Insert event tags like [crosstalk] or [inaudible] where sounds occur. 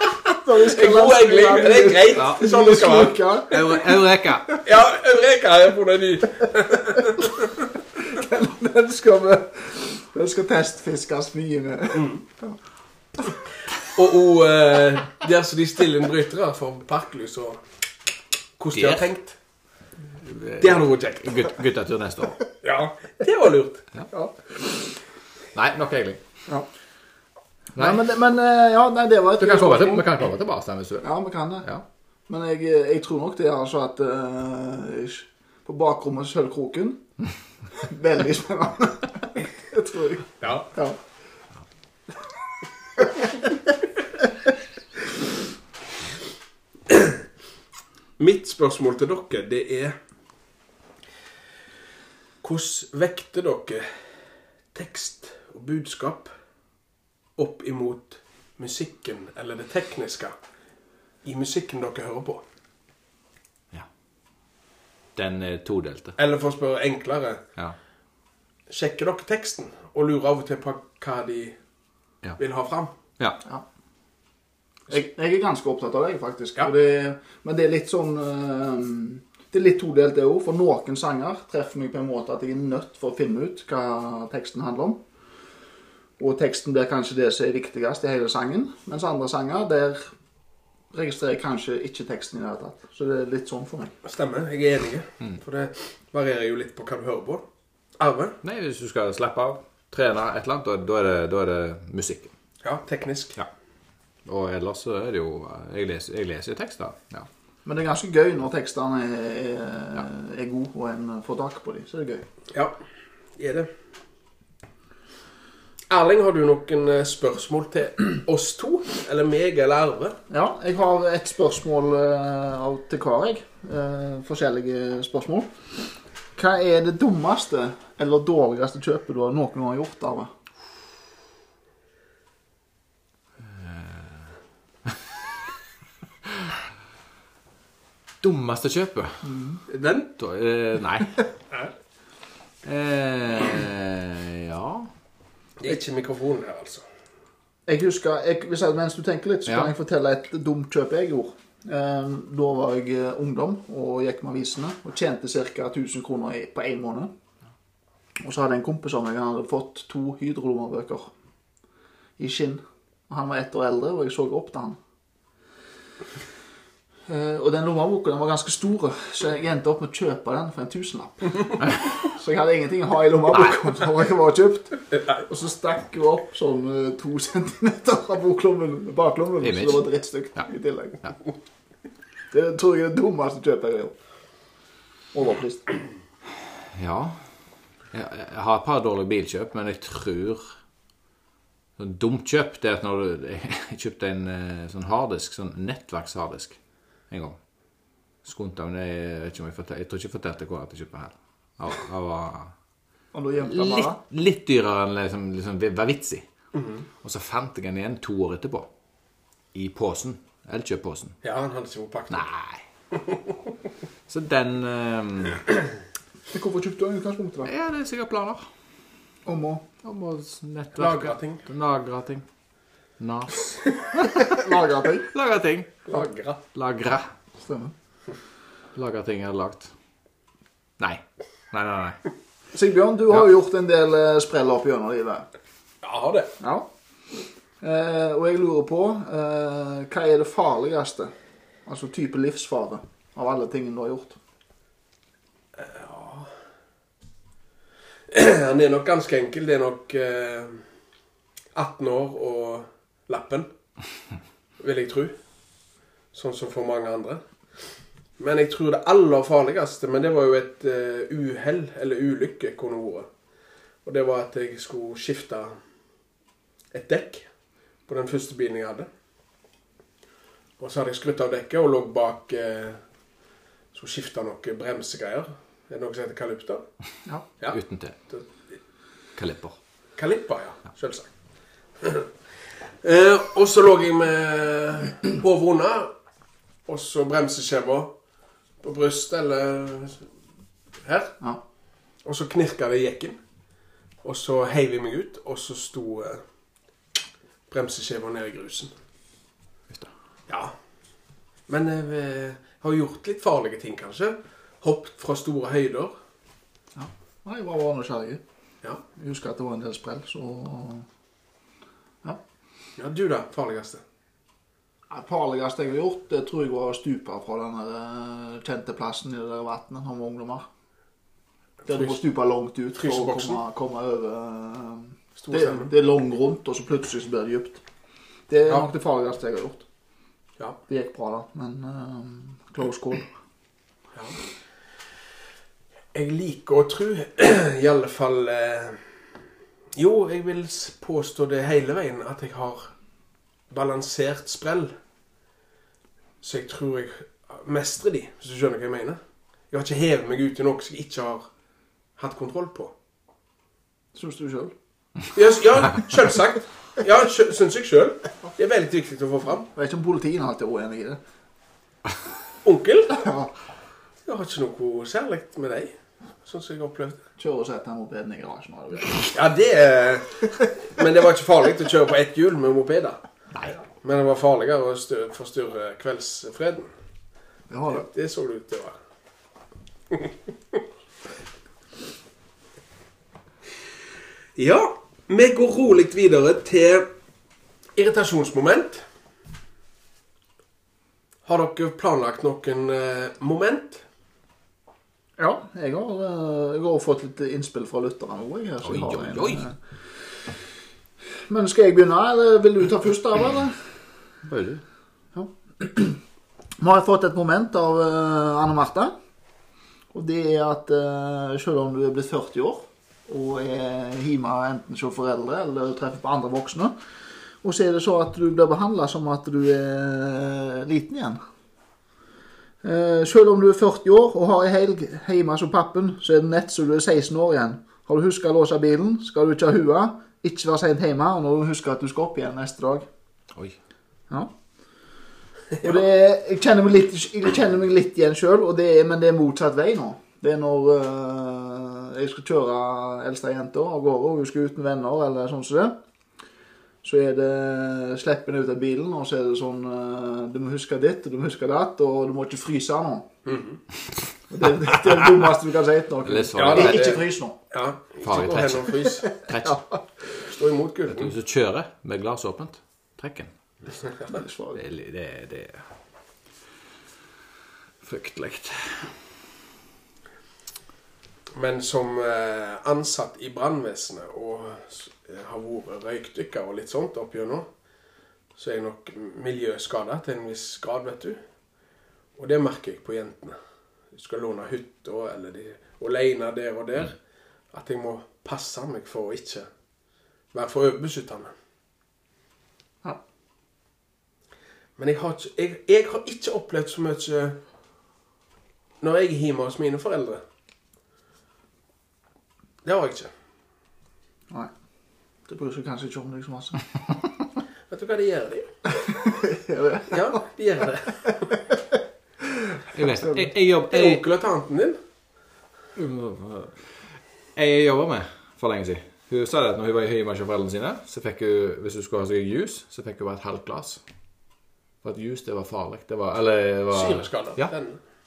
Det En god egling. Det er greit. Ja. Sånn det skal være. Eure- Eureka! Ja, Eureka er på den ny. Den skal vi Den skal testfiskes mye med. Mm. Og, og eh, der som de stiller inn brytere for parklys og hvordan de har Der. tenkt. Det hadde vært kjekt. Gut, guttetur neste år. Ja, det var lurt. Nei, nok egentlig. Ja. Nei. Nei, men, det- men eh, ja, nei, det var et Du kan komme til, vi kan komme tilbake til den hvis du vil. Ja, vi kan det. Ja. Men jeg, jeg tror nok det er altså at eh, ish, På bakrommet til Sølvkroken Veldig spennende. [laughs] Det tror jeg. Ja. Ja. Mitt spørsmål til dere, det er Hvordan vekter dere tekst og budskap opp imot musikken, eller det tekniske, i musikken dere hører på? Ja. Den er todelte. Eller for å spørre enklere Ja. Sjekker dere teksten og lurer av og til på hva de Ja. vil ha fram? ja. Jeg, jeg er ganske opptatt av det, faktisk. Ja. Og det, men det er litt sånn eh, Det er litt todelt, det òg. For noen sanger treffer meg på en måte at jeg er nødt for å finne ut hva teksten handler om. Og teksten blir kanskje det som er viktigst i hele sangen. Mens andre sanger, der registrerer jeg kanskje ikke teksten i det hele tatt. Så det er litt sånn for meg. Stemmer. Jeg er enig. For det varierer jo litt på hva du hører på. Arve? Nei, hvis du skal slappe av, trene et eller annet, da- da er det, da er det musikken. Ja, teknisk. Ja. Og ellers så er det jo Jeg leser, jeg leser jo tekster. Ja. Men det er ganske gøy når tekstene er, er, er gode, og en får tak på dem. Så det er gøy. Ja, er det. Erling, har du noen eh, spørsmål til oss to? Eller meg eller Arve? Ja, jeg har et spørsmål eh, av- til hver, jeg. Eh, forskjellige spørsmål. Hva er det dummeste eller dårligste kjøpet du har noen gang har gjort, Arve? Dummeste kjøpet? Den? Da, eh, nei. eh, ja Det er ikke mikrofonen her, altså. Jeg husker, jeg, hvis jeg, Mens du tenker litt, så Ja. kan jeg fortelle et dumt kjøp jeg gjorde. Eh, da var jeg eh, ungdom og gikk med avisene og tjente ca. 1000 kroner i, på én måned. Og så hadde jeg en kompis av meg han hadde fått to Hydro-lommebøker i skinn. Og Han var ett år eldre, og jeg så opp til han. Eh, og den lommeboka den var ganske stor, så jeg endte opp med å kjøpe den for en tusenlapp. [laughs] så jeg hadde ingenting å ha i lommeboka som jeg var kjøpt. Og så stakk hun opp sånn eh, to centimeter av boklommen, baklommen, så Image. det var drittstygt Ja. i tillegg. Ja. Det tror jeg er det dummeste kjøpet jeg har gjort. Overprist. Ja. Jeg, jeg har et par dårlige bilkjøp, men jeg tror sånn Dumt kjøp det er at når du [laughs] Jeg kjøpte en eh, sånn harddisk, sånn nettverksharddisk, en gang. Skunta, men jeg, jeg, vet ikke om jeg, fortel, jeg tror ikke jeg fortalte hva jeg kjøpte her. Jeg, jeg var Og da gjemte han bare. litt, litt dyrere enn liksom, liksom Vavitsi. Mhm. Og så fant jeg den igjen to år etterpå. I posen. Elkjøp-posen. Ja, han hadde ikke vært pakket. [laughs] Nei. Så den eh, Hvorfor kjøpte du i utgangspunktet da? Ja, det er sikkert planer. Om å Om å nettverke. Lagre ting. Lagre ting. Nas. lagre ting. Lagre ting. Lagra. Lagre. Stemmer. Lagre ting jeg hadde lagd. Nei. Nei, nei, nei. Sigbjørn, du har jo gjort en del eh, spreller opp gjennom livet. Ja, har det. Ja. Eh, og jeg lurer på eh, Hva er det farligste? Altså type livsfare av alle tingene du har gjort. Han er nok ganske enkel. Det er nok eh, 18 år og lappen, vil jeg tro. Sånn som for mange andre. Men jeg tror det aller farligste Men det var jo et eh, uhell, eller ulykke, kunne det vært. Og det var at jeg skulle skifte et dekk på den første bilen jeg hadde. Og så hadde jeg skrutt av dekket og lå bak eh, Så skifta noen bremsegreier. Er det noe som heter kalypter? Ja. Ja. Uten til. Kalipper. Kalippa, ja. Selvsagt. eh, og så lå jeg med hodet unna, og så bremseskjeva på brystet, eller her. ja. Og så knirka det i jekken. Og så heiv jeg meg ut, og så sto eh, bremseskjeva nede i grusen. Uff da. Ja. Men eh, jeg har gjort litt farlige ting, kanskje. Hoppet fra store høyder. ja. Nei, jeg var bare nysgjerrig. Ja, Jeg husker at det var en del sprell, så Ja. ja du da, farligste. Det farligste jeg har gjort, det tror jeg var å stupe fra den der eh, kjente plassen i det der vannet når vi var ungdommer. Der du må stupe langt ut for å Fryseboksen? komme, komme over eh, Store det, stemmen. det er langt rundt, og så plutselig så blir det dypt. Det er Ja. nok det farligste jeg har gjort. Ja. Det gikk bra, da, men eh, close call. Ja. Jeg liker å tro, [clears throat] i alle fall eh, Jo, jeg vil s- påstå det hele veien at jeg har balansert sprell. Så jeg tror jeg mestrer de, hvis du skjønner hva jeg mener. Jeg har ikke hevet meg ut i noe som jeg ikke har hatt kontroll på. Syns du sjøl? Ja, s- ja selvsagt. Ja, sjø- syns jeg sjøl. Det er veldig viktig å få fram. Jeg vet ikke om politiet alltid er uenig i det. Onkel, Ja. jeg har ikke noe særlig med deg, sånn som jeg opplevde det. Kjører og setter den mopeden i garasjen. og det blir- Ja, det er- Men det var ikke farlig å kjøre på ett hjul med mopeder. Nei. Men det var farligere å stø- forstyrre kveldsfreden. Det har det. Det så det ut til å være. [laughs] Ja, vi går rolig videre til irritasjonsmoment. Har dere planlagt noen eh, moment? Ja, jeg har, eh, jeg har fått litt innspill fra lytterne òg. jeg, så jeg Oi, har oi, en, oi. eh. Men skal jeg begynne, eller vil du ta først? da, eller? Bare du. Nå har jeg fått et moment av eh, Anne Marte. Og det er at eh, selv om du er blitt 40 år og er hjemme enten som foreldre eller treffer på andre voksne, og så er det så at du blir behandla som at du er liten igjen. Eh, selv om du er 40 år og har ei helg hjemme som pappen, så er det nett som du er 16 år igjen. Har du huska å låse bilen, skal du ikke ha hua, ikke være seint hjemme, og når du husker at du skal opp igjen neste dag. Oi. Ja. Og det, jeg, kjenner meg litt, jeg kjenner meg litt igjen sjøl, men det er motsatt vei nå. Det er når øh, jeg skal kjøre eldste jenta av gårde, og hun skal uten venner eller sånn som det. Så er det slipp henne ut av bilen, og så er det sånn øh, Du må huske ditt, og du må huske datt, og du må ikke fryse nå. Og det, det, er det dummeste du kan si til Det er noen. Ja, svaret. nei, Ikke- Ikke det- frys nå. Ja. Ikke Farlig gå hen og frys. Trekk. Stå imot kulden. Hvis du kjører med glasset åpent, trekken. Det er svaret. Det er li- det er- det er fryktelig. Men som eh, ansatt i brannvesenet og s- eh, har vært røykdykker og litt sånt opp gjennom, så er jeg nok miljøskada til en viss grad, vet du. Og det merker jeg på jentene. De skal låne hytta eller de alene der og der. At jeg må passe meg for å ikke være for overbeskyttende. Ja. Men jeg har ikke, jeg, jeg har ikke opplevd så mye når jeg er hjemme hos mine foreldre. Det har jeg ikke. Nei. Det bryr seg kanskje ikke om deg så masse. [laughs] Vet du hva de gjør, de? Ja, de gjør det. Jeg vet Jeg, jeg, jobb, Det er jeg, onkel og tanten din. jeg jobba med for lenge siden. Hun sa det at når hun var hjemme hos foreldrene sine, så fikk hun, hvis hun skulle ha seg juice, så fikk hun bare et halvt glass. For at juice, det var farlig. Det var Eller det var Syreskada. Ja. Den.